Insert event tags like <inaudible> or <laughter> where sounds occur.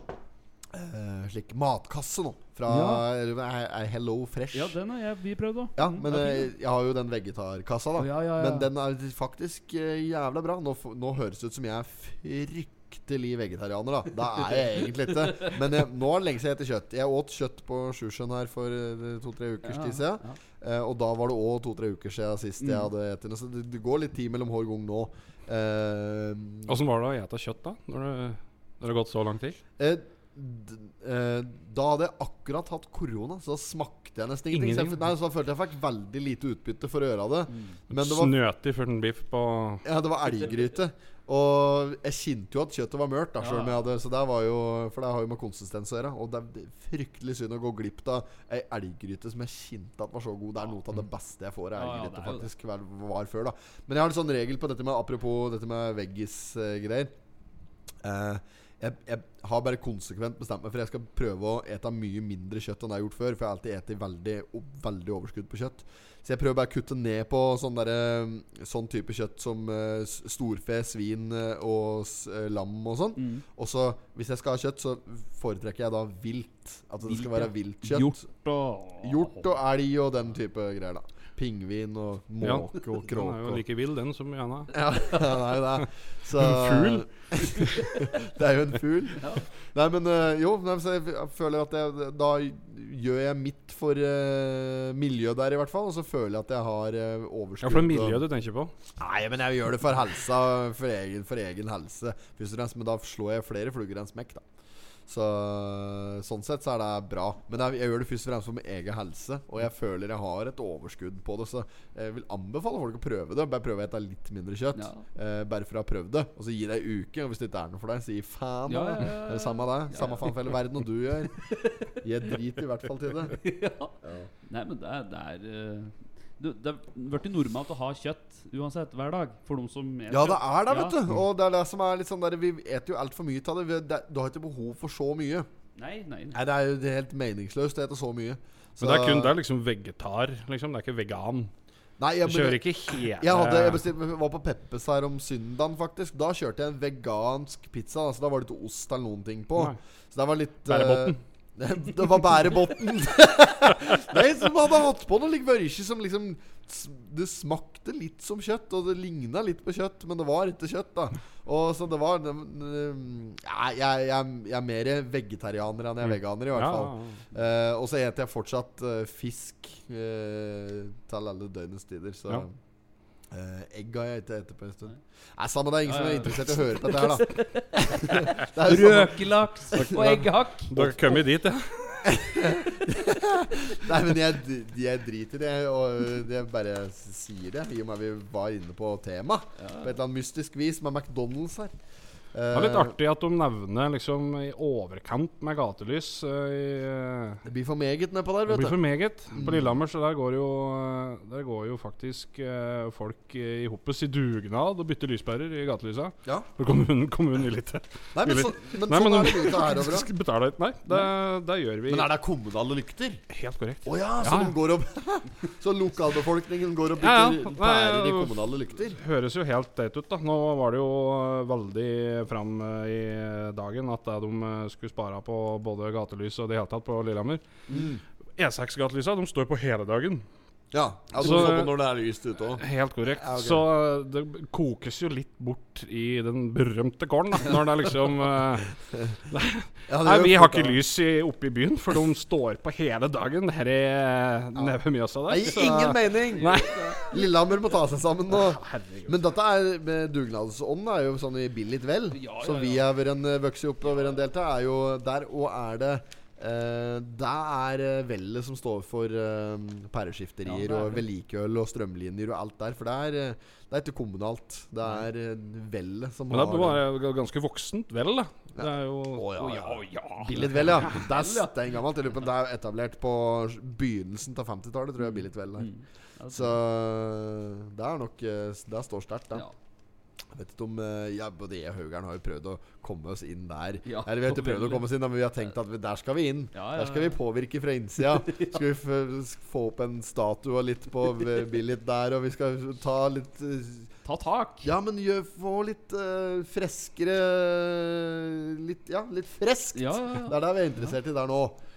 eh, slik matkasse nå. Fra eh, Hello Fresh. Ja, den har jeg, vi prøvd Mm. òg. Ja, men eh, jeg har jo den vegetarkassa, da. Å, ja, ja, ja. Men den er faktisk eh, jævla bra. Nå, f- nå høres det ut som jeg er fryktelig vegetarianer, da. Det er jeg egentlig ikke. Men jeg, nå er det lenge siden jeg spiser kjøtt. Jeg åt kjøtt på Sjusjøen her for eh, to-tre ukers tid siden. Eh, og da var det òg to-tre uker siden sist jeg Mm. hadde spist den. Så det, det går litt tid mellom hver gang nå. Eh, Åssen var det å ete kjøtt, da? Når det, når det har gått så lang tid? eh, d, eh, da hadde jeg akkurat hatt korona, så da smakte jeg nesten ingenting. Så, jeg, Ingenting. f- nei, så da følte jeg fikk veldig lite utbytte for å gjøre det. Mm. Men det var Snøtig før den biff på Ja, det var elggryte. Og jeg kjente jo at kjøttet var mørt, da, selv om jeg hadde, så det var jo, for det har jo med konsistens å gjøre. Og det er det er fryktelig synd å gå glipp av ei elggryte som jeg kjente at var så god. Det er noe av det beste jeg får av Ja, ja, elggryte, det er jo det. faktisk. Var, var før, da. Men jeg har en sånn regel på dette med Apropos dette med eh, veggis-greier. Eh, jeg, jeg har bare konsekvent bestemt meg for jeg skal prøve å ete mye mindre kjøtt enn jeg har gjort før. For jeg har alltid spist veldig, o- veldig overskudd på kjøtt. Så jeg prøver bare å kutte ned på sånn, derre, sånn type kjøtt som eh, s- storfe, svin eh, og s- eh, lam og sånn. Og så, hvis jeg skal ha kjøtt, så foretrekker jeg da vilt. At det Vilt, skal være ja. vilt kjøtt. Hjort og Hjort og elg og den type greier, da. pingvin og måke og Den er kråke. jo og- like vill, den, som gjerne <laughs> Ja, han er jo det. Så, En <laughs> det er jo en fugl. Nei, men øh, jo, nei, så jeg f- føler at jeg, da gjør jeg mitt for øh, miljøet der, i hvert fall. Og så føler jeg at jeg har øh, overskudd. Ja, for det er og- miljøet du tenker på. Nei, men jeg gjør det for helsa. For egen, for egen helse. Først og fremst, men da slår jeg flere fluger enn smekk, da. Så Sånn sett så er det bra. Men jeg, jeg gjør det først og fremst for min egen helse. Og jeg føler jeg har et overskudd på det, så jeg vil anbefale folk å prøve det. Bare prøve å ete litt mindre kjøtt. Ja. Eh, bare for å ha prøvd det. Og så gi det ei uke. Og hvis det ikke er noe for deg, si faen. Ja, da. ja, ja, Eh, Samme det. ja. Samme faen for hele verden og du gjør. Gi drit i hvert fall til det. <laughs> ja. Nei, men det er, det er eh, du, Det er blitt normalt å ha kjøtt uansett hver dag. For de som er Ja, det er det, Ja. vet du. Og det er det som er litt sånn der Vi eter jo altfor mye av det. Vi- det. Du har ikke behov for så mye. Nei, nei, nei. Nei, det er jo det er helt meningsløst å ete så mye. Så- Men det er kun det er liksom vegetar, liksom. Det er ikke vegan. Nei, jeg, Du kjører men, ikke hele jeg, hadde, jeg bestilte- var på Peppes her om søndagen, faktisk. Da kjørte jeg en vegansk pizza. Altså, da var det ikke ost eller noen ting på. Nei. Så det var litt Bærebotn. eh, <laughs> det var <laughs> bærebotn. Nei, som hadde hatt på noe like børje som liksom s- Det smakte litt som kjøtt, og det ligna litt på kjøtt, men det var ikke kjøtt, da. Og så det var det- det- ja, jeg, jeg, jeg er mer vegetarianer enn jeg er veganer, i hvert Mm. Ja, fall. ja, ja. Eh, og så eter jeg fortsatt eh, fisk eh, til alle døgnets tider, så Ja. eh, Egg har jeg ikke spist på en stund. Nei, samme det, er ingen som Ja, er ja. interessert i å høre på dette <laughs> her, da. det sånn- er jo samme- Røkelaks og eggehakk. Du har ikke kommet dit, ja. Nei, men jeg, d- jeg driter i det, og jeg bare sier det, i og med at vi var inne på tema På et eller annet mystisk vis med McDonald's her. Det er litt Eh, artig at de nevner liksom i overkant med gatelys. eh, i, eh, Det blir for meget nedpå der, Det blir vet for du. meget. På Lillehammer så der går jo, eh, der går jo faktisk eh, folk eh, i hoppes i dugnad og bytter lyspærer i gatelysa. Ja. For kommunen, kommunen vil ikke. Nei, men, Vil så, men Nei, sånn men er det ute her over. da. <laughs> Skal betale litt. Nei, det, det gjør vi. Men er det kommunale lykter? Helt korrekt. Å ja, så, Ja, ja. de går opp, <laughs> så lokalbefolkningen går og Ja, bytter ja. pærer i Nei, kommunale lykter? Høres jo helt teit ut, da. Nå var det jo eh, veldig fram eh, i dagen at eh, de eh, skulle spare på både gatelys og det hele tatt på Lillehammer. Mm. E6-gatelysa de står på hele dagen. Ja. ja så, Så- så når det er lyst ute òg. Helt korrekt. Ja, ok. Så eh, det b- kokes jo litt bort i den berømte gården, da, når det er liksom eh, <laughs> Ja, det Nei, gjør vi folk, har ikke da. lys i, oppe i byen, for de står på hele dagen her i eh, nede ved Mjøsa Det der. gir ingen mening! Nei. Lillehammer må ta seg sammen nå. Herregud. Men dette er med dugnadsånden er jo sånn i Billit vel. Ja, ja, Som vi ja. har vært en vokst opp over en del til, er jo der og er det eh, det er eh, vellet som står for eh, Ja, pæreskifterier det er og det. vedlikehold og strømlinjer og alt der. For det er, eh, det er ikke kommunalt. Det er eh, vellet som Men det har er bare g- ganske voksent vel, da. Det er jo Å, ja, ja. Å, ja. Billit vel, ja. Det er steingammelt. Jeg lurer på om Det er etablert på begynnelsen av 50-tallet, tror jeg. Billit vel der. Mm. Ja, Så det er nok eh, s- Det står sterkt, det. ja. Jeg vet ikke om eh, ja, Både jeg og Haugern har jo prøvd å komme oss inn der. Ja, Eller vi har ikke prøvd å veldig. komme oss inn, da, men vi har tenkt at vi, der skal vi inn. Ja, ja, Der skal vi påvirke fra <laughs> innsida. Skal vi f s- få opp en statue og litt på v- Billit der, og vi skal ta litt eh, Ta tak. Ja, men gjør, få litt eh, freskere Litt Ja, litt freskt. Ja, ja, ja. Det er det vi er interessert i der nå.